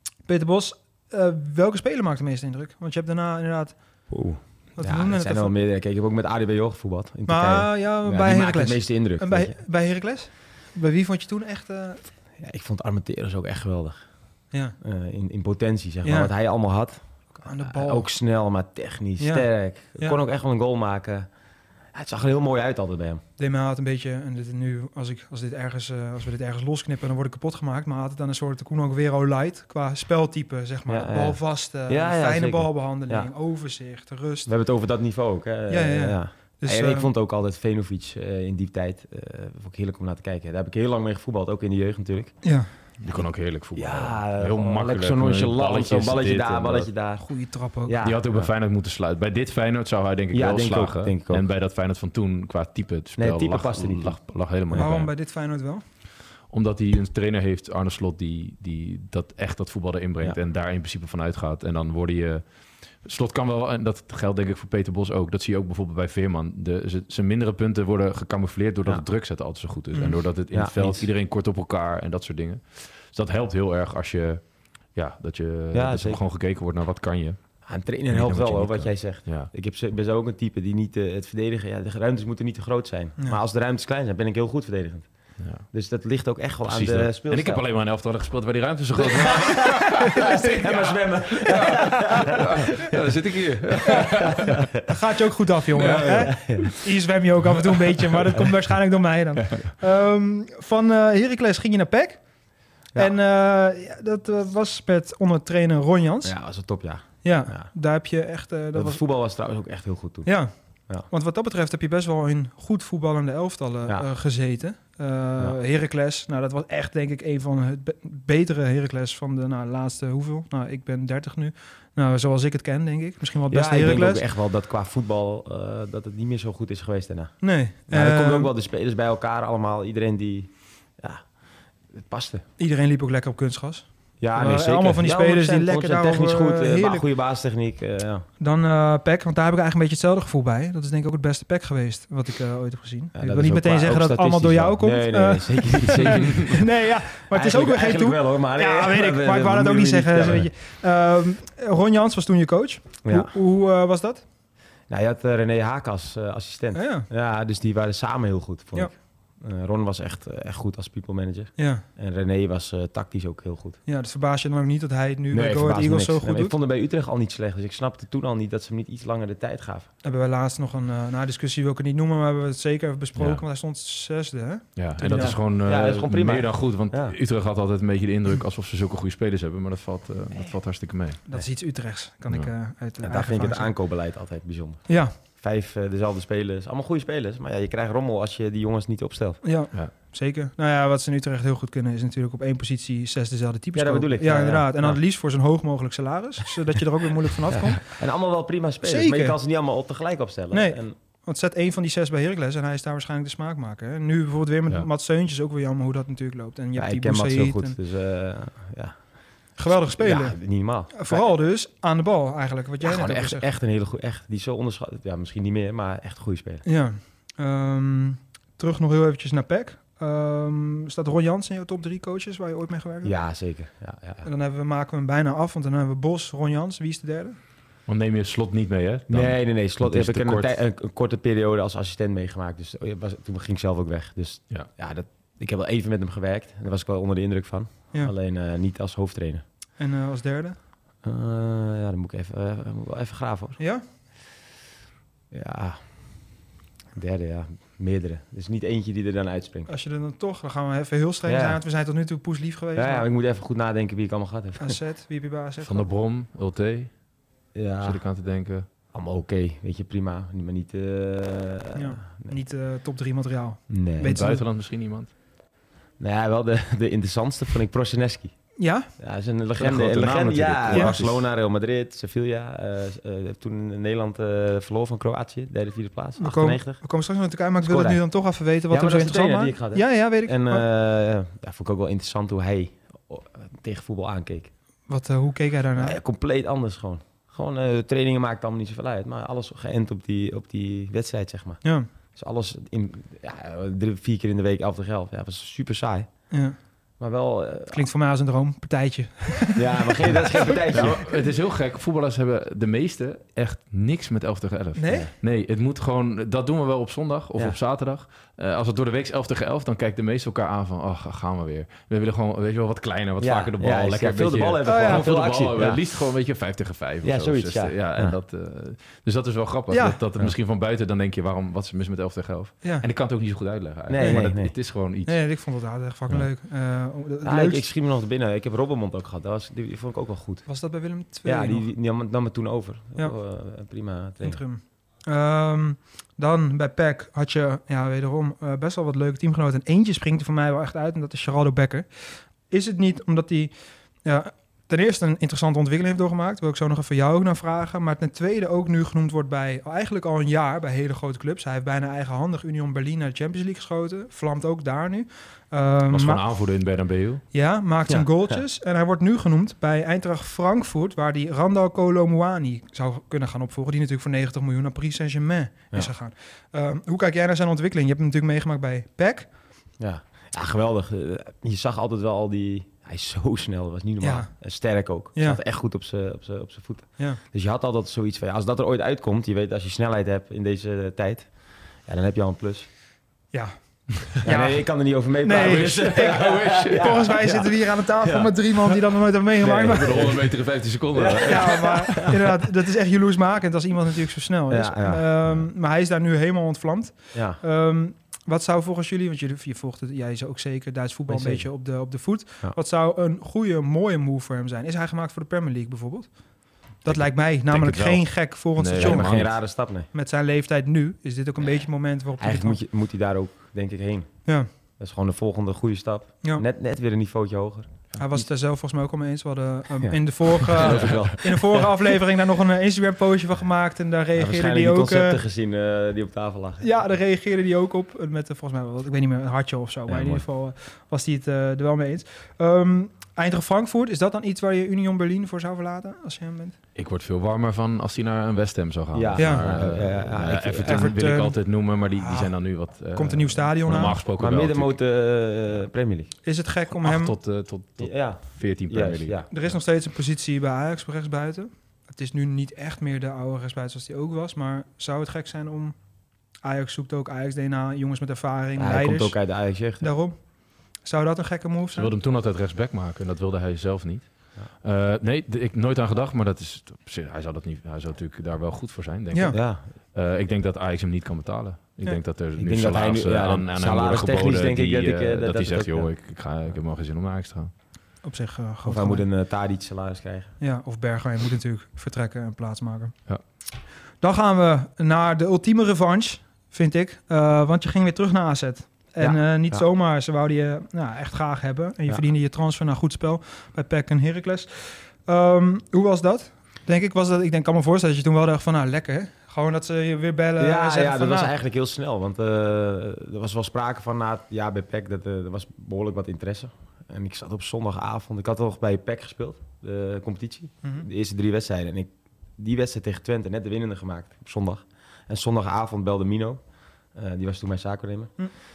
Peter Bos, eh, welke speler maakt de meeste indruk? Want je hebt daarna inderdaad... Oeh. Wat we Ja, noemden dat het zijn even. wel meer. eh, Kijk, ik heb ook met ADBO gevoetbald in Turkije. Maar ja, bij Ja, die maakt het Heracles. meeste indruk. En weet bij, je. bij Heracles? Bij wie vond je toen echt... eh, Ja, ik vond Armenteros ook echt geweldig. ja, Eh, in, in potentie, zeg maar. Ja. Wat hij allemaal had. aan de bal. Eh, ook snel, maar technisch, Ja. sterk. Ja. Kon ook echt wel een goal maken. Ja, het zag er heel mooi uit altijd bij hem. deed mij haat een beetje, en dit, nu als, ik, als, dit ergens, eh, als we dit ergens losknippen, dan word ik kapot gemaakt. Maar had het dan een soort Koen ook weer light qua speltype, zeg maar. Ja, ja. Balvast, eh, Ja, ja, fijne zeker. balbehandeling, Ja. overzicht, rust. We hebben het over dat niveau ook. Hè. Ja, ja, ja. Dus, en ik eh, vond ook altijd Venovic eh, in die tijd eh, vond ik heerlijk om naar te kijken. Daar heb ik heel lang mee gevoetbald, ook in de jeugd natuurlijk. ja, Die kon ook heerlijk voetballen. Ja, heel gewoon makkelijk. eh, Lekker zo nonchalant, zo'n Balletjes, balletje dit en daar, dat. balletje daar. goede trap ook. Ja. Die had ook bij Feyenoord moeten sluiten. Bij dit Feyenoord zou hij denk ik Ja, wel denk ik ook, slagen. denk ik ook. En bij dat Feyenoord van toen, qua type het spel, Nee, type lag, paste niet. lag, lag helemaal niet Waarom bij bij dit Feyenoord wel? hem. Omdat hij een trainer heeft, Arne Slot, die, die dat echt dat voetbal erin brengt. Ja. En daar in principe van uitgaat. En dan worden je... Slot kan wel, en dat geldt denk ik voor Peter Bos ook. Dat zie je ook bijvoorbeeld bij Veerman. De, ze- zijn mindere punten worden gecamoufleerd doordat Ja. het druk zetten altijd zo goed is. Mm. En doordat het in Ja, het veld eens. iedereen kort op elkaar en dat soort dingen. Dus dat helpt heel erg als je... Ja, dat je Ja, dat er zeker. gewoon gekeken wordt naar wat kan je. Ja, een trainer Ik weet helpt nog wat wel, je hoor, niet wat kan. jij zegt. Ja. Ik heb, zo- ben zo ook een type die niet eh, het verdedigen... Ja, de ruimtes moeten niet te groot zijn. Ja. Maar als de ruimtes klein zijn, ben ik heel goed verdedigend. Ja. Dus dat ligt ook echt wel Precies aan de dat. speelstijl. En ik heb alleen maar een elftal gespeeld waar die ruimte zo groot was. Ja, maar zwemmen. Ja, dan zit ik hier. Dat gaat je ook goed af, jongen. hè? Hier zwem je ook af en toe een beetje, maar dat komt waarschijnlijk door mij dan. Ehm, van eh Heracles ging je naar PEC. Ja. En eh, ja, dat eh, was met onder trainer Ron Jans. Ja, dat was een topjaar. Ja, Ja. daar heb je echt... eh, dat Dat was, voetbal was trouwens ook echt heel goed toen. ja. Ja. want wat dat betreft heb je best wel in goed voetballende elftallen Ja. eh, gezeten. Eh Heracles, nou dat was echt denk ik een van het be- betere Heracles van de nou, laatste hoeveel? Nou, ik ben 30 nu. Nou, zoals ik het ken denk ik. Misschien wel het Ja, beste ik denk ook Heracles. echt wel dat qua voetbal eh, dat het niet meer zo goed is geweest daarna. Nee. Maar er Ehm, komen ook wel de spelers bij elkaar allemaal. Iedereen die... Ja, het paste. Iedereen liep ook lekker op kunstgas. Ja, nee, zeker. allemaal van die spelers die 100% lekker zijn technisch daarover, goed, eh, eh, ba- heerlijk. goede baastechniek. eh, ja. Dan eh Pack, want daar heb ik eigenlijk een beetje hetzelfde gevoel bij. Dat is denk ik ook het beste Pack geweest wat ik eh, ooit heb gezien. Ja, ik dat wil is niet ook meteen qua- zeggen ook dat het allemaal door jou statistisch komt. wel. Nee, nee, nee, Eh, zeker niet. Zeker niet. nee, ja. Maar het is ook weer geen toe. Eigenlijk wel, hoor, maar eh, Ja, weet ik. we- Maar ik we wou dat ook moeten niet jullie zeggen. vertellen. Weet je. Ehm, Ron Jans was toen je coach. Ja. Hoe, hoe, eh, was dat? Nou, je had eh, René Haak als eh, assistent. Ah, ja. Ja, dus die waren samen heel goed, vond Ja. ik. Eh, Ron was echt, eh, echt goed als people manager. Ja. En René was eh, tactisch ook heel goed. ja, dus verbaas je dan ook niet dat hij het nu bij Go Ahead verbaasde Eagles niks. zo Nee, goed maar Ik doet. vond hem bij Utrecht al niet slecht. Dus ik snapte toen al niet dat ze hem niet iets langer de tijd gaven. Hebben wij laatst nog een eh, na discussie, wil ik het niet noemen, maar hebben we het zeker even besproken. Ja. Want hij stond zesde, hè? Ja, en dat Ja. is gewoon, eh, Ja, dat is gewoon prima. meer dan goed. Want Ja. Utrecht had altijd een beetje de indruk alsof ze zulke goede spelers hebben. Maar dat valt, eh, dat valt hartstikke mee. Dat is iets Utrechts, kan ik Ja. eh uit En eigen daar vind ik het ervaring aankoopbeleid altijd bijzonder. zeggen. Vijf eh, dezelfde spelers. Allemaal goede spelers. Maar ja, je krijgt rommel als je die jongens niet opstelt. Ja, ja, Ja. zeker. Nou ja, wat ze in Utrecht heel goed kunnen is natuurlijk op één positie zes dezelfde types Ja, dat kopen. bedoel ik. Ja, Ja, ja. inderdaad. En dan Ja. het liefst voor zo'n hoog mogelijk salaris, zodat je er ook weer moeilijk vanaf komt. En allemaal wel prima spelers. Maar je Zeker. kan ze niet allemaal op tegelijk opstellen. Nee. En, Want zet één van die zes bij Heracles en hij is daar waarschijnlijk de smaakmaker. En nu bijvoorbeeld weer met Ja. Mats Seuntjes, ook weer jammer hoe dat natuurlijk loopt. En je ja, hebt ik die ken Mats heel Boussaïd. goed. Geweldig Dus eh, ja. Geweldige speler. Ja, niet normaal. Vooral dus aan de bal eigenlijk, wat Ja, jij net gewoon ook echt, zegt. echt een hele goede, echt, die is zo onderschat. Ja, misschien niet meer, maar echt een goede speler. Ja. Ehm, terug nog heel eventjes naar PEC. Ehm, staat Ron Jans in jouw top drie coaches waar je ooit mee gewerkt hebt? Ja, zeker. Ja, ja, ja. En dan hebben we, maken we hem bijna af, want dan hebben we Bos, Ron Jans. Wie is de derde? Want neem je slot niet mee, hè? Dan- Nee, nee, nee. Slot dat is heb ik te een, kort. tij- een, een korte periode als assistent meegemaakt. Dus oh, ja, was, toen ging ik zelf ook weg. Dus Ja. ja, dat, ik heb wel even met hem gewerkt. En daar was ik wel onder de indruk van. Ja. Alleen eh, niet als hoofdtrainer. En eh, als derde? Eh, ja, dan moet ik even, eh, moet ik wel even graven hoor. Ja? Ja, derde, ja. Meerdere. Dus niet eentje die er dan uitspringt. Als je er dan toch, dan gaan we even heel streng Ja. zijn, want we zijn tot nu toe poeslief geweest. Ja, ja, maar maar ik moet even goed nadenken wie ik allemaal gehad heb. AZ, wie heb je bij AZ? Van der Brom, Ulte, Ja, zit ik aan te denken. allemaal oké. Weet je, prima. Maar niet... eh, Ja. Niet eh, top 3 materiaal. Nee. Weet- Buitenland misschien iemand? Nou ja, wel de, de interessantste vond ik Prozineski. Ja? Ja, hij is een Een legende. grote Een naam legende ja, natuurlijk. Ja. Barcelona, Real Madrid, Sevilla. eh, eh, toen in Nederland eh verloor van Kroatië, derde, vierde plaats, We komen, 98. we komen straks nog natuurlijk uit, maar ik wil Scoorde het nu hij. dan toch even weten wat Ja, hem maar zo dat is de interessant maakt. trainer die ik ja, ja, weet ik. En eh Maar ja, vond ik ook wel interessant hoe hij oh, tegen voetbal aankeek. wat, eh, hoe keek hij daarna? Ja, compleet anders gewoon. Gewoon eh, trainingen maakt allemaal niet zoveel uit, maar alles geënt op die, op die wedstrijd, zeg maar. Ja. Dus alles in, ja, drie, vier keer in de week, elf tegen elf. Ja, was super saai. ja. Maar wel... eh, Klinkt voor mij als een droom. Partijtje. ja, maar geen, dat is geen partijtje. Ja, maar het is heel gek. Voetballers hebben de meeste echt niks met 11 tegen 11. Nee? Nee, het moet gewoon... Dat doen we wel op zondag of Ja. op zaterdag. Eh, als het door de week is 11 tegen 11, dan kijken de meesten elkaar aan van... Ach, gaan we weer. We willen gewoon, weet je wel, wat kleiner, wat Ja, vaker de bal. ja, lekker een veel de beetje- bal hebben. Oh ja, gewoon, Gewoon veel de actie. bal hebben. Ja. Het liefst gewoon, weet je, 5 tegen 5. Ja, of zo, zoiets, 60. ja. en Ja. Dat, eh, dus dat is wel grappig. Ja. Dat, dat het misschien van buiten dan denk je, waarom, wat is er mis met 11 tegen 11? Ja. En ik kan het ook niet zo goed uitleggen Nee, eigenlijk. maar nee, dat- nee. het is gewoon iets. Nee, ik vond het aardig. Fucking Ja. leuk. Eh, om- het Ja, ik, leukste- ik schiet me nog te binnen. Ik heb Robbenmond ook gehad. Dat was, die, die vond ik ook wel goed. was dat bij Willem II? Ja, die, nog? die nam, nam het toen over. Ja. Oh, eh, prima trainer. Interim. Ehm, dan bij PEC had je ja, wederom eh, best wel wat leuke teamgenoten. En eentje springt er voor mij wel echt uit en dat is Geraldo Becker. Is het niet omdat hij ja, ten eerste een interessante ontwikkeling heeft doorgemaakt... wil ik zo nog even jou ook naar vragen. Maar ten tweede ook nu genoemd wordt bij eigenlijk al een jaar bij hele grote clubs. Hij heeft bijna eigenhandig Union Berlin naar de Champions League geschoten. Vlamt ook daar nu. Ehm, was maar- gewoon aanvoerder in Bernabeu. ja, maakt zijn Ja, goaltjes. En hij wordt nu genoemd bij Eintracht Frankfurt... waar die Randal Kolomouani zou kunnen gaan opvolgen... die natuurlijk voor 90 miljoen naar Paris Saint-Germain is gegaan. Ehm, hoe kijk jij naar zijn ontwikkeling? Je hebt hem natuurlijk meegemaakt bij E PEC. Ja. ja, geweldig. Eh, Je zag altijd wel al die... Hij is zo snel, dat was niet normaal. Ja. En sterk ook. Ja. Hij Zat echt goed op zijn op zijn- op zijn voeten. Ja. Dus je had altijd zoiets van... Ja, als dat er ooit uitkomt, je weet als je snelheid hebt in deze eh, tijd... Ja, dan heb je al een plus. Ja. Ja, Ja. Nee, ik kan er niet over meepraten. Nee, dus- ik- volgens mij zitten we hier aan de tafel met drie man... die dat nog nooit hebben meegemaakt. Nee. Voor de 100 meter in 15 seconden. Maar- Ja, maar inderdaad, dat is echt jaloersmakend... als iemand natuurlijk zo snel is. Ja, ja. Ehm, maar hij is daar nu helemaal ontvlamd. ja. Ehm, wat zou volgens jullie, want jullie, je volgt het, jij is ook zeker Duits voetbal een Zeker. beetje op de, op de voet. Ja. Wat zou een goede, mooie move voor hem zijn? Is hij gemaakt voor de Premier League bijvoorbeeld? Dat lijkt mij namelijk het wel. geen gek volgend Nee, station. Lijkt me helemaal geen niet. rare stap, nee. Met zijn leeftijd nu is dit ook een beetje het moment waarop hij Eigenlijk moet, je, moet hij daar ook, denk ik, heen. Ja. Dat is gewoon de volgende goede stap. Ja. Net, net weer een niveautje hoger. Hij was het er zelf volgens mij ook al mee eens. We hadden ehm, Ja. in de vorige, Dat is wel. in de vorige aflevering daar nog een Instagram-postje van gemaakt. En daar Ja, reageerde waarschijnlijk hij die ook... eh, concepten gezien eh, die op tafel lagen. ja, daar reageerde hij ook op. eh, Met eh, volgens mij, wel, ik weet niet meer, een hartje of zo. maar in mooi. ieder geval eh, was hij het eh, er wel mee eens. Ehm Eindracht Frankfurt, is dat dan iets waar je Union Berlin voor zou verlaten als je hem bent? Eh, Ik word veel warmer van als hij naar een West Ham zou gaan. Ja. Ja. Maar, eh, Ja, ja, ja, ik- eh, Everton wil Everton. ik altijd noemen, maar die, die Ah. zijn dan nu wat... eh, Komt een nieuw stadion Normaal aan? gesproken Maar wel middenmoot eh Premier League. Is het gek om natuurlijk. Acht hem... tot, eh, tot, tot Ja, 14 Premier juist, League. ja. Er is nog steeds een positie bij Ajax voor rechtsbuiten. Het is nu niet echt meer de oude rechtsbuiten zoals die ook was. Maar zou het gek zijn om Ajax zoekt ook Ajax-DNA, jongens met ervaring, hij leiders. komt ook uit de Ajax echt. Daarom. Zou dat een gekke move Ze zijn? wilden hem toen altijd rechtsback maken en dat wilde hij zelf niet. Eh, nee, d- ik nooit aan gedacht, maar dat is, op zich- hij, zou dat niet, hij zou natuurlijk daar wel goed voor zijn, denk Ja. ik. Ja, Eh, ik denk dat Ajax hem niet kan betalen. Ik Nee. denk dat er denk nu dat hij nu- salarissen ja, aan, aan hem worden salaristechnisch geboden denk ik die, dat ik, eh, eh, dat- dat dat hij het zegt, ook, joh, ja. ik, ik, ga, ik heb wel geen zin om naar Ajax te gaan. Op zich eh of groot hij moet gelijk. een eh, Tadic salaris krijgen. Ja, of Bergwijn moet natuurlijk vertrekken en plaatsmaken. Ja. Dan gaan we naar de ultieme revanche, vind ik. Eh, want je ging weer terug naar AZ. En eh, niet ja. zomaar, ze wouden je nou, echt graag hebben. En je Ja. verdiende je transfer naar goed spel bij PEC en Heracles. Ehm, hoe was dat? Denk ik, was dat, ik denk, kan me voorstellen dat je toen wel dacht van, nou lekker hè? Gewoon dat ze je weer bellen en ja, zeggen ja, van, dat was nou, eigenlijk heel snel. Want eh, er was wel sprake van na het jaar bij PEC, dat, eh, er was behoorlijk wat interesse. En ik zat op zondagavond, ik had nog bij PEC gespeeld, de competitie. Mhm. De eerste drie wedstrijden. En ik, die wedstrijd tegen Twente, net de winnende gemaakt, op zondag. En zondagavond belde Mino. Eh, die was toen mijn zaakwaarnemer.